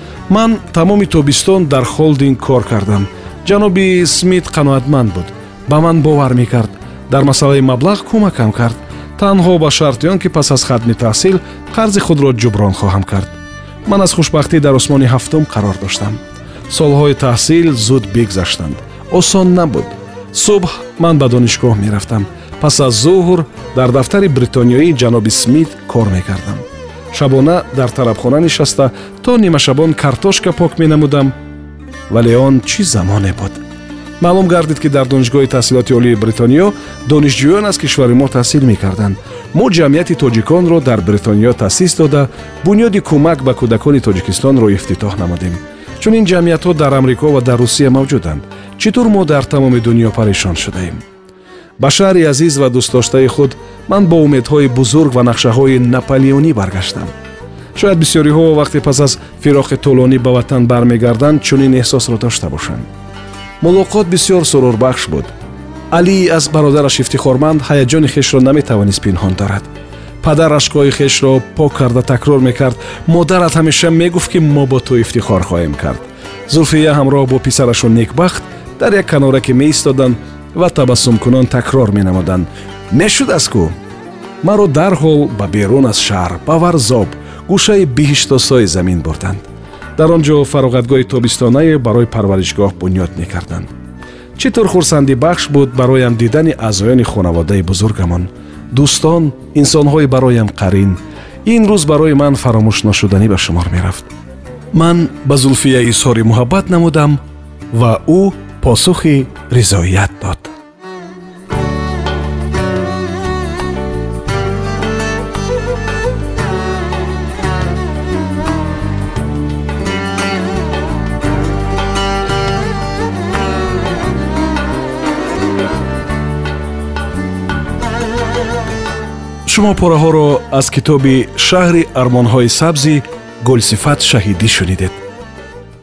ман тамоми тобистон дар холдинг кор кардам. Ҷаноби смит қаноатманд буд. Ба ман бовар мекард. Дар масъалаи маблағ кӯмакам кард. Танҳо ба шарти он ки пас аз хатми таҳсил қарзи худро ҷуброн хоҳам кард. Ман аз хушбахтӣ дар осмони ҳафтум қарор доштам. Солҳои таҳсил зуд бигзаштанд. Осон набуд. Субҳ ман ба донишгоҳ мерафтам. Пас аз зуҳр дар дафтари бритониёи ҷаноби смит кор мекардам шабона дар тарабхона нишаста то нимашабон картошка пок менамудам. Вале он чӣ замоне буд? Маълум гардид ки дар донишгоҳи таҳсилоти олии бритониё донишҷӯён аз кишвари мо таҳсил мекарданд. Мо ҷамъияти тоҷиконро дар бритониё таъсис дода бунёди кӯмак ба кӯдакони тоҷикистонро ифтитоҳ намудем. Чунин ҷамъиятҳо дар амрико ва дар русия мавҷуданд. Чӣ тур мо дар тамоми дунё парешон шудаем ба шаҳри азиз ва дӯстдоштаи худ ман бо умедҳои бузург ва нақшаҳои наполеонӣ баргаштам. Шояд бисёриҳо вақте пас аз фироқи тӯлонӣ ба ватан бармегарданд чунин эҳсосро дошта бошанд. Мулоқот бисёр сурурбахш буд. Алӣ аз бародараш ифтихорманд ҳаяҷони хешро наметавонист пинҳон дорад. Падар ашкҳои хешро пок карда такрор мекард. Модарат ҳамеша мегуфт ки мо бо ту ифтихор хоҳем кард. Зулфия ҳамроҳ бо писарашу некбахт дар як канораке меистоданд ва табассумкунон такрор менамуданд. Мешудааст кӯ маро дарҳол ба берун аз шаҳр ба варзоб гӯшаи биҳиштосои замин бурданд. Дар он ҷо фароғатгоҳи тобистонае барои парваришгоҳ бунёд мекарданд. Чӣ тур хурсандибахш буд бароям дидани аъзоёни хонаводаи бузургамон. Дӯстон инсонҳои бароям қарин ин рӯз барои ман фаромӯшношуданӣ ба шумор мерафт. Ман ба зулфия изҳори муҳаббат намудам ва ӯ посухи ризоят дод шумо пораҳоро аз китоби шаҳри армонҳои сабзи гулсифат шаҳидӣ шунидед